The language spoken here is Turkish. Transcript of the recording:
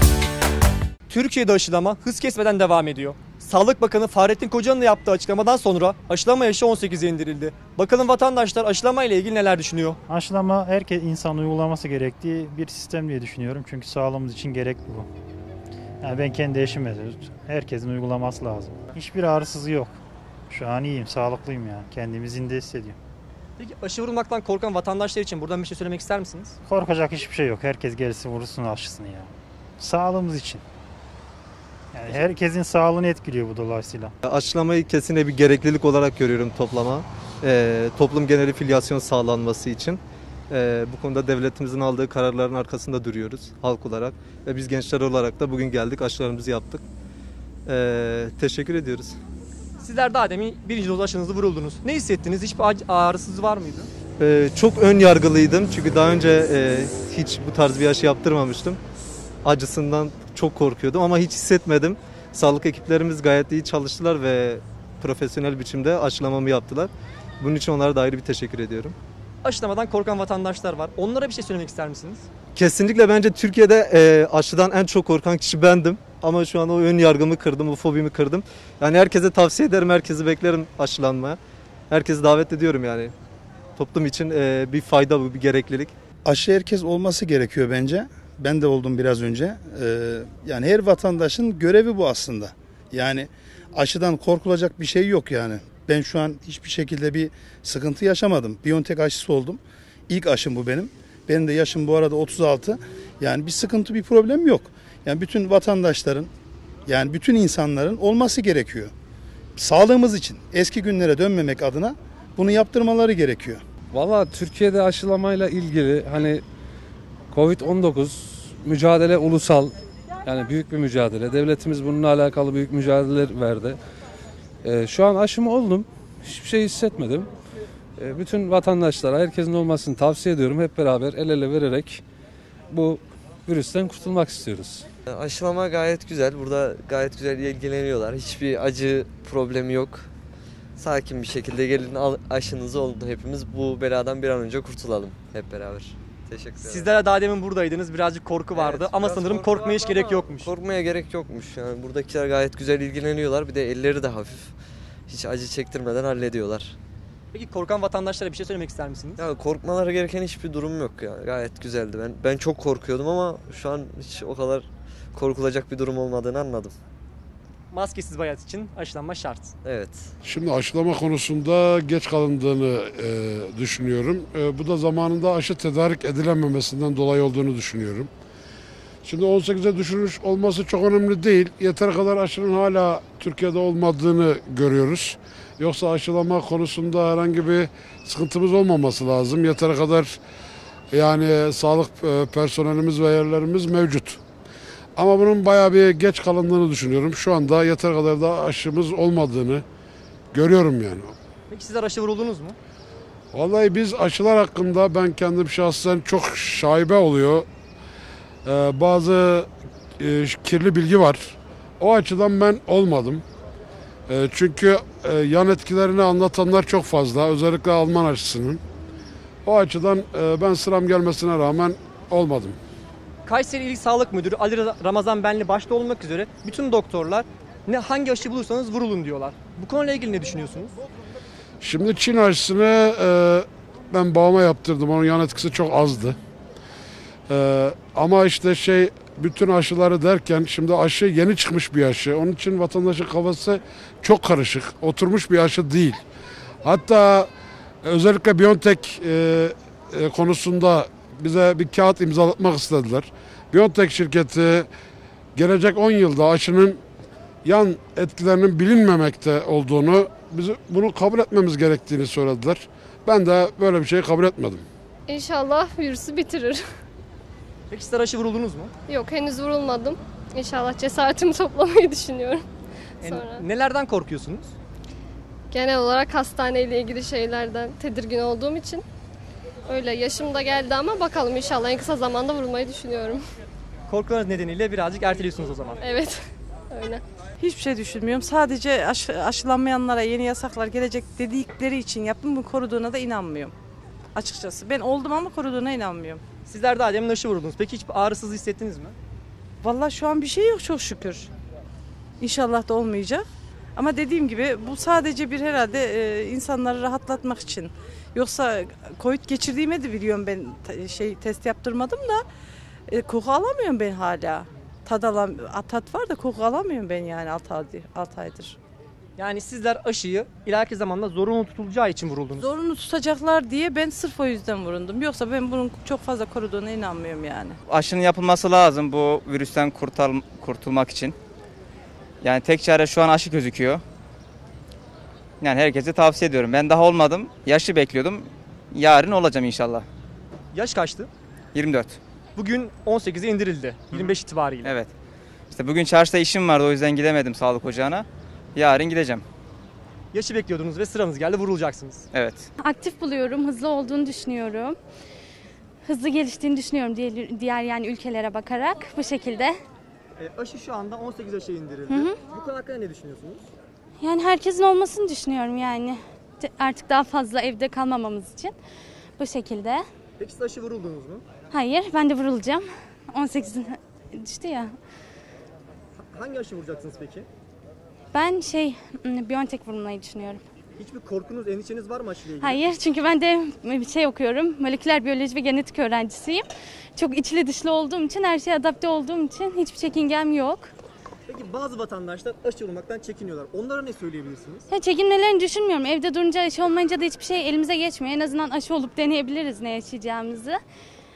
Türkiye'de aşılama hız kesmeden devam ediyor. Sağlık Bakanı Fahrettin Koca'nın yaptığı açıklamadan sonra aşılama yaşı 18'e indirildi. Bakalım vatandaşlar aşılama ile ilgili neler düşünüyor? Aşılama herkes insan uygulaması gerektiği bir sistem diye düşünüyorum. Çünkü sağlığımız için gerekli bu. Yani ben kendi eşime herkesin uygulaması lazım. Hiçbir ağrısızı yok. Şu an iyiyim, sağlıklıyım yani. Kendimi zinde hissediyorum. Peki aşı vurulmaktan korkan vatandaşlar için buradan bir şey söylemek ister misiniz? Korkacak hiçbir şey yok. Herkes gelsin vursun aşısını ya. Sağlığımız için. Yani herkesin sağlığını etkiliyor bu dolayısıyla. Aşılamayı kesinlikle bir gereklilik olarak görüyorum toplama. Ee, toplum geneli filyasyon sağlanması için. Ee, bu konuda devletimizin aldığı kararların arkasında duruyoruz halk olarak. Ve biz gençler olarak da bugün geldik aşılarımızı yaptık. Ee, teşekkür ediyoruz. Sizler daha demin birinci doz aşınızı vuruldunuz. Ne hissettiniz? Hiçbir ağrısız var mıydı? Ee, çok ön yargılıydım çünkü daha önce e, hiç bu tarz bir aşı yaptırmamıştım. Acısından çok korkuyordum ama hiç hissetmedim. Sağlık ekiplerimiz gayet iyi çalıştılar ve profesyonel biçimde aşılamamı yaptılar. Bunun için onlara da ayrı bir teşekkür ediyorum. Aşılamadan korkan vatandaşlar var. Onlara bir şey söylemek ister misiniz? Kesinlikle bence Türkiye'de e, aşıdan en çok korkan kişi bendim. Ama şu an o ön yargımı kırdım, o fobimi kırdım. Yani herkese tavsiye ederim, herkesi beklerim aşılanmaya. Herkesi davet ediyorum yani. Toplum için e, bir fayda bu, bir gereklilik. Aşı herkes olması gerekiyor bence. Ben de oldum biraz önce. Ee, yani her vatandaşın görevi bu aslında. Yani aşıdan korkulacak bir şey yok yani. Ben şu an hiçbir şekilde bir sıkıntı yaşamadım. Biontech aşısı oldum. İlk aşım bu benim. Benim de yaşım bu arada 36. Yani bir sıkıntı, bir problem yok. Yani bütün vatandaşların, yani bütün insanların olması gerekiyor. Sağlığımız için eski günlere dönmemek adına bunu yaptırmaları gerekiyor. Valla Türkiye'de aşılamayla ilgili hani Covid-19 mücadele ulusal yani büyük bir mücadele. Devletimiz bununla alakalı büyük mücadeleler verdi. Ee, şu an aşımı oldum. Hiçbir şey hissetmedim. Ee, bütün vatandaşlara herkesin olmasını tavsiye ediyorum. Hep beraber el ele vererek bu virüsten kurtulmak istiyoruz. Aşılama gayet güzel. Burada gayet güzel ilgileniyorlar. Hiçbir acı problemi yok. Sakin bir şekilde gelin al, aşınız oldu. Hepimiz bu beladan bir an önce kurtulalım hep beraber. Teşekkür ederim. Sizler de daha demin buradaydınız. Birazcık korku vardı Evet, ama biraz sanırım korku korkmaya hiç vardı gerek ama yokmuş. Korkmaya gerek yokmuş. Yani buradakiler gayet güzel ilgileniyorlar. Bir de elleri de hafif. Hiç acı çektirmeden hallediyorlar. Peki korkan vatandaşlara bir şey söylemek ister misiniz? Ya korkmaları gereken hiçbir durum yok ya. Gayet güzeldi. Ben ben çok korkuyordum ama şu an hiç o kadar korkulacak bir durum olmadığını anladım. Maskesiz bir hayat için aşılanma şart. Evet. Şimdi aşılama konusunda geç kalındığını e, düşünüyorum. E, bu da zamanında aşı tedarik edilememesinden dolayı olduğunu düşünüyorum. Şimdi 18'e düşürmüş olması çok önemli değil. Yeter kadar aşının hala Türkiye'de olmadığını görüyoruz. Yoksa aşılama konusunda herhangi bir sıkıntımız olmaması lazım. Yeter kadar yani sağlık e, personelimiz ve yerlerimiz mevcut. Ama bunun bayağı bir geç kalındığını düşünüyorum. Şu anda yeter kadar da aşımız olmadığını görüyorum yani. Peki sizler aşı vuruldunuz mu? Vallahi biz aşılar hakkında ben kendim şahsen çok şaibe oluyor. Ee, bazı e, kirli bilgi var. O açıdan ben olmadım. Ee, çünkü e, yan etkilerini anlatanlar çok fazla. Özellikle Alman aşısının. O açıdan e, ben sıram gelmesine rağmen olmadım. Kayseri İl Sağlık Müdürü Ali Ramazan Benli başta olmak üzere bütün doktorlar ne hangi aşı bulursanız vurulun diyorlar. Bu konuyla ilgili ne düşünüyorsunuz? Şimdi Çin aşısını e, ben babama yaptırdım. Onun yan etkisi çok azdı. E, ama işte şey bütün aşıları derken şimdi aşı yeni çıkmış bir aşı. Onun için vatandaşın kafası çok karışık. Oturmuş bir aşı değil. Hatta özellikle Biontech e, e, konusunda bize bir kağıt imzalatmak istediler. Biontech şirketi gelecek 10 yılda aşının yan etkilerinin bilinmemekte olduğunu, biz bunu kabul etmemiz gerektiğini söylediler. Ben de böyle bir şeyi kabul etmedim. İnşallah virüsü bitirir. Peki sizler aşı vuruldunuz mu? Yok henüz vurulmadım. İnşallah cesaretimi toplamayı düşünüyorum. En- Sonra. nelerden korkuyorsunuz? Genel olarak hastaneyle ilgili şeylerden tedirgin olduğum için Öyle yaşım da geldi ama bakalım inşallah en kısa zamanda vurulmayı düşünüyorum. Korkularınız nedeniyle birazcık erteliyorsunuz o zaman. Evet. Öyle. Hiçbir şey düşünmüyorum. Sadece aşı, aşılanmayanlara yeni yasaklar gelecek dedikleri için yaptım. Bu koruduğuna da inanmıyorum. Açıkçası. Ben oldum ama koruduğuna inanmıyorum. Sizler daha demin aşı vuruldunuz. Peki hiç ağrısız hissettiniz mi? Vallahi şu an bir şey yok çok şükür. İnşallah da olmayacak. Ama dediğim gibi bu sadece bir herhalde e, insanları rahatlatmak için. Yoksa Covid geçirdiğime de biliyorum ben şey test yaptırmadım da e, koku alamıyorum ben hala. Tad, alam, tat var da koku alamıyorum ben yani 6 aydır. 6 aydır. Yani sizler aşıyı ileriki zamanda zorunlu tutulacağı için vuruldunuz. Zorunlu tutacaklar diye ben sırf o yüzden vurundum. Yoksa ben bunun çok fazla koruduğuna inanmıyorum yani. Aşının yapılması lazım bu virüsten kurtul kurtulmak için. Yani tek çare şu an aşı gözüküyor. Yani herkese tavsiye ediyorum. Ben daha olmadım. Yaşı bekliyordum. Yarın olacağım inşallah. Yaş kaçtı? 24. Bugün 18'e indirildi. 25 itibariyle. Evet. İşte bugün çarşıda işim vardı o yüzden gidemedim sağlık ocağına. Yarın gideceğim. Yaşı bekliyordunuz ve sıranız geldi vurulacaksınız. Evet. Aktif buluyorum, hızlı olduğunu düşünüyorum. Hızlı geliştiğini düşünüyorum diğer, diğer yani ülkelere bakarak bu şekilde. E, aşı şu anda 18 yaşa indirildi. Hı hı. Bu konu hakkında ne düşünüyorsunuz? Yani herkesin olmasını düşünüyorum yani. Artık daha fazla evde kalmamamız için bu şekilde. Peki siz aşı vuruldunuz mu? Hayır, ben de vurulacağım. 18 düştü ya. Hangi aşı vuracaksınız peki? Ben şey, Biontech vurulmayı düşünüyorum. Hiçbir korkunuz, endişeniz var mı aşıyla ilgili? Hayır, çünkü ben de bir şey okuyorum. Moleküler biyoloji ve genetik öğrencisiyim. Çok içli dışlı olduğum için, her şeye adapte olduğum için hiçbir çekingem yok. Peki bazı vatandaşlar aşı vurmaktan çekiniyorlar. Onlara ne söyleyebilirsiniz? Ya çekinmelerini düşünmüyorum. Evde durunca aşı olmayınca da hiçbir şey elimize geçmiyor. En azından aşı olup deneyebiliriz ne yaşayacağımızı.